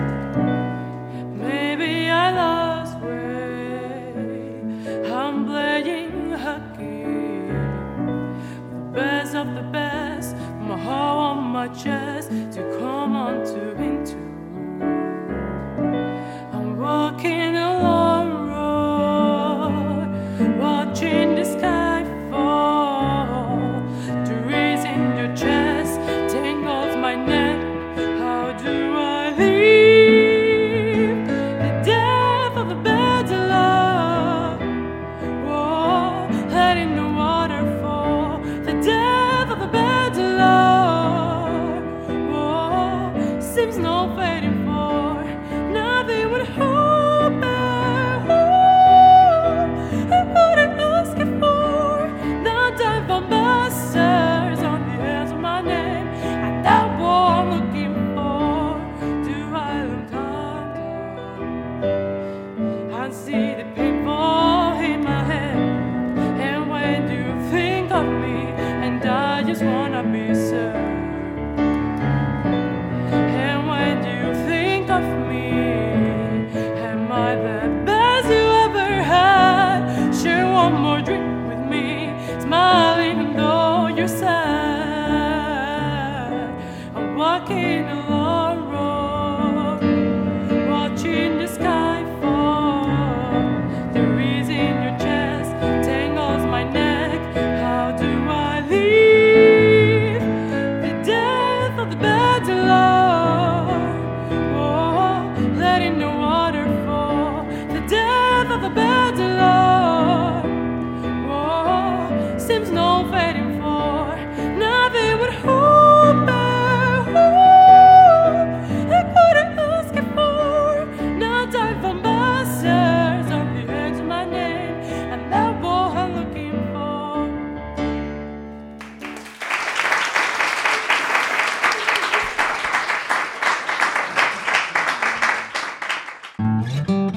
Maybe I lost weight. I'm playing hockey. The best of the best. My heart on my chest to come on to into. I'm walking a long road, watching the sky fall. The rays in your chest tingles my neck. How do I leave the death of the bad love? Oh, letting the water fall. The death of the bad love. Oh, seems no fading for. Nothing would hold back. Ooh, I wouldn't ask it for. Now time for masters on the ends of my name. And that what I'm looking for. Do I look up? I see the people in my head. And when do you think of me? And I just wanna be served. And when do you think of me? Am I the best you ever had? Share one more drink with me, smiling though you're sad. I'm walking along road, watching the sky fall. The reason your chest tangles my neck. How do I leave? The death of the bad love, oh, letting the water fall. The death of the bad love, oh, seems no fading for. Nothing would hold back. Ooh, I couldn't ask it for. Now time for masters on the edge of my name, and that what I'm looking for.